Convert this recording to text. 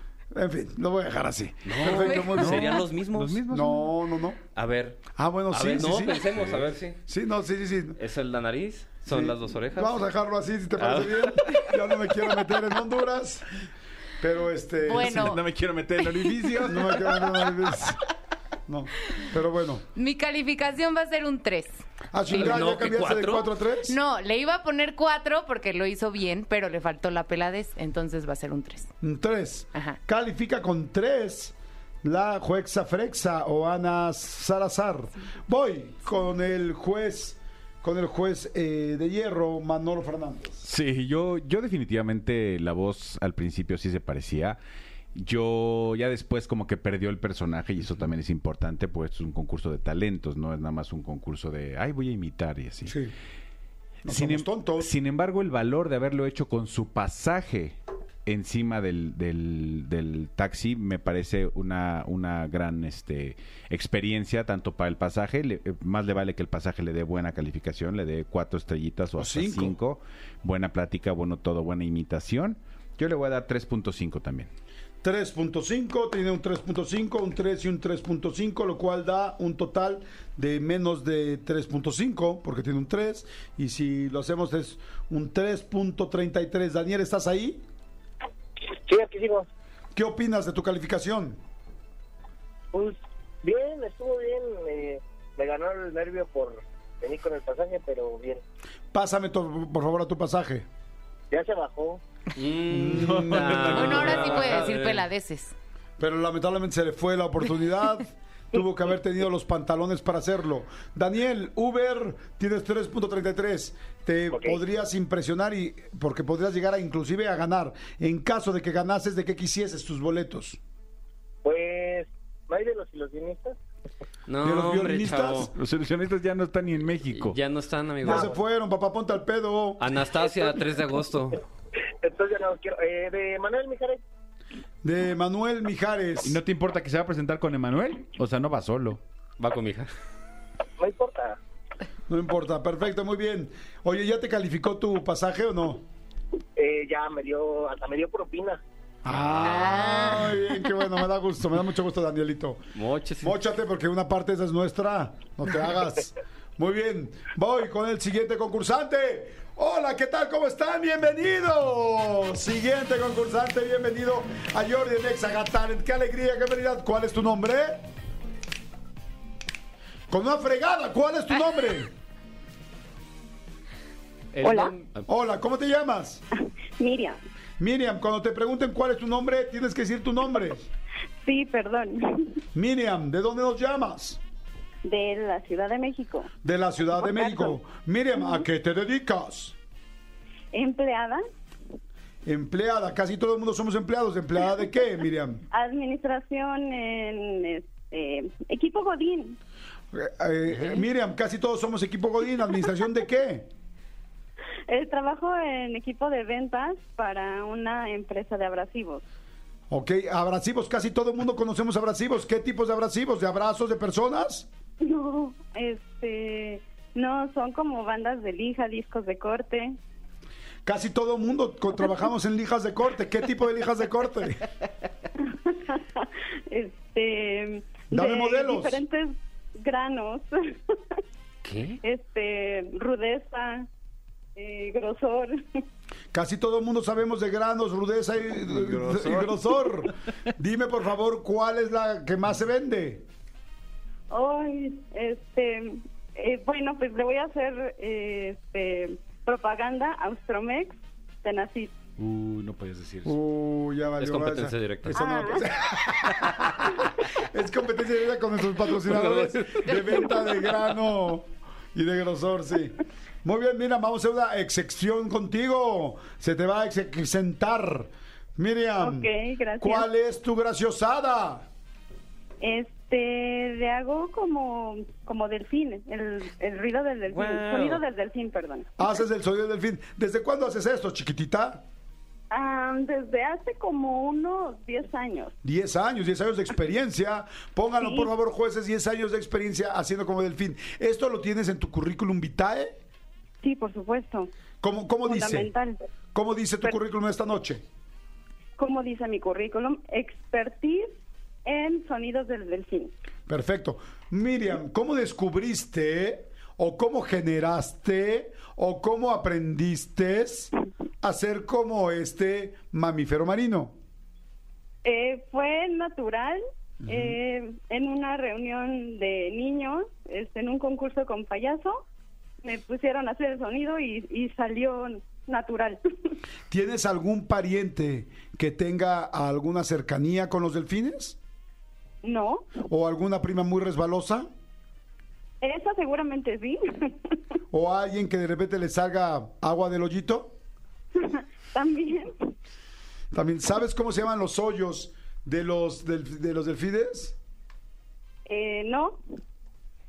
En fin, lo voy a dejar así. Perfecto, muy bien. ¿Serían los mismos? Los mismos. No, no, no. A ver. Ah, bueno, a sí, ver, sí, no, sí. pensemos, a ver si. Sí, no, sí, sí, sí. ¿Esa es la nariz? ¿Son Sí. las dos orejas? Ah. Vamos a dejarlo así, si te parece bien. Ya no me quiero meter en Honduras. Pero este. Bueno, No me quiero meter en sí, orificios. No me quiero meter en Honduras. No. Pero bueno. mi calificación va a ser un 3. Ah, chingada, No, ya ¿qué, cambiaste de cuatro? 4 a 3. No, le iba a poner 4 porque lo hizo bien, pero le faltó la peladez, entonces va a ser un 3. 3. Ajá. Mm, Califica con 3 la jueza Frexa o Ana Salazar. Voy con el juez. Con el juez eh, de hierro, Manolo Fernández. Sí, yo, yo definitivamente la voz al principio sí se parecía. Yo ya después como que perdió el personaje y eso también es importante, pues es un concurso de talentos, no es nada más un concurso de, ay, voy a imitar y así. Sí. No sin, somos em- tontos. sin embargo, el valor de haberlo hecho con su pasaje encima del, del- del taxi me parece una, una gran este, experiencia, tanto para el pasaje, le- eh, más le vale que el pasaje le dé buena calificación, le dé cuatro estrellitas o O hasta cinco. cinco. buena plática, bueno todo, buena imitación. Yo le voy a dar 3.5 también. 3.5, tiene un 3.5, un 3 y un 3.5, lo cual da un total de menos de 3.5, porque tiene un 3, y si lo hacemos es un 3.33. Daniel, ¿estás ahí? Sí, aquí digo, ¿Qué opinas de tu calificación? pues bien, estuvo bien. eh, me ganó el nervio por venir con el pasaje, pero bien. Pásame, to- por favor, a tu pasaje. Ya se bajó. Mm, Bueno, ahora sí puede decir madre. peladeces. Pero lamentablemente se le fue la oportunidad. tuvo que haber tenido los pantalones para hacerlo. Daniel, Uber, tienes 3.33. Te Ok. podrías impresionar y porque podrías llegar a inclusive a ganar. En caso de que ganases, ¿de qué quisieses tus boletos? Pues, ¿no hay de los ilusionistas? No, ¿De los hombre, violinistas? chavo. Los seleccionistas ya no están ni en México. Ya no están, amigo. Ya se fueron, papá, ponte al pedo. Ah. Anastasia, 3 de agosto. Entonces ya no quiero. Eh, de Manuel Mijares. De Manuel Mijares. ¿Y no te importa que se va a presentar con Emanuel? O sea, no va solo. Va con mi hija. No importa. No importa, perfecto, muy bien. Oye, ¿ya te calificó tu pasaje o no? Eh, ya me dio, hasta me dio propina. Ah, muy bien, qué bueno, me da gusto, me da mucho gusto, Danielito. Moches. Móchate porque una parte esa es nuestra, no te hagas. Muy bien, voy con el siguiente concursante. Hola, ¿qué tal? ¿Cómo están? Bienvenido. Siguiente concursante, bienvenido a Jordi en Exa Got Talent. Qué alegría, qué felicidad. ¿Cuál es tu nombre? Con una fregada, ¿cuál es tu nombre? El Hola. nom- Hola, ¿cómo te llamas? Miriam. Miriam, cuando te pregunten cuál es tu nombre, tienes que decir tu nombre. Sí, perdón. Miriam, ¿de dónde nos llamas? De la Ciudad de México. De la Ciudad de Oaxaca. México. Miriam, ¿a qué te dedicas? Empleada, Empleada, casi todo el mundo somos empleados. ¿Empleada de qué, Miriam? administración en este, equipo Godín. Eh, eh, Miriam, casi todos somos equipo Godín. ¿Administración de qué? Eh, trabajo en equipo de ventas para una empresa de abrasivos. Ok, abrasivos, casi todo el mundo conocemos abrasivos. ¿Qué tipos de abrasivos? ¿De abrazos de personas? No, este, no, son como bandas de lija, discos de corte. Casi todo el mundo co- trabajamos en lijas de corte. ¿Qué tipo de lijas de corte? Este, Dame de modelos. diferentes granos. ¿Qué? este, rudeza, eh, grosor. Casi todo el mundo sabemos de granos, rudeza y, y grosor. Dime por favor cuál es la que más se vende. Ay, este, eh, bueno, pues le voy a hacer eh, este, propaganda a Austromex Tenacit. Uh, no podías decir eso. Uh, ya valió. Es competencia esa- directa. esa no va a Ah, pasar. es competencia directa con nuestros patrocinadores de venta de grano y de grosor, sí. Muy bien, mira, vamos a hacer una excepción contigo. Se te va a ex- exentar. Miriam, Ok, gracias. ¿cuál es tu graciosada? Este, le hago como, como delfín, el, el ruido del delfín, Wow. el sonido del delfín, perdón. Haces el sonido del fin. ¿Desde cuándo haces esto, chiquitita? Ah, desde hace como unos 10 años. 10 años, 10 años de experiencia. Pónganlo, Sí. por favor, jueces, 10 años de experiencia haciendo como delfín. ¿Esto lo tienes en tu currículum vitae? Sí, por supuesto. ¿Cómo, cómo dice? Fundamental. ¿Cómo dice tu Pero- currículum esta noche? Como dice mi currículum, expertise en sonidos del delfín. Perfecto. Miriam, ¿cómo descubriste o cómo generaste o cómo aprendiste a ser como este mamífero marino? Eh, fue natural eh, en una reunión de niños, este, en un concurso con payaso. Me pusieron a hacer el sonido y, y salió natural. ¿Tienes algún pariente que tenga alguna cercanía con los delfines? no, ¿O alguna prima muy resbalosa? esa seguramente sí. o a alguien que de repente le salga agua del hoyito. También. También, ¿sabes cómo se llaman los hoyos de los, delf- de los delfines? Eh, no,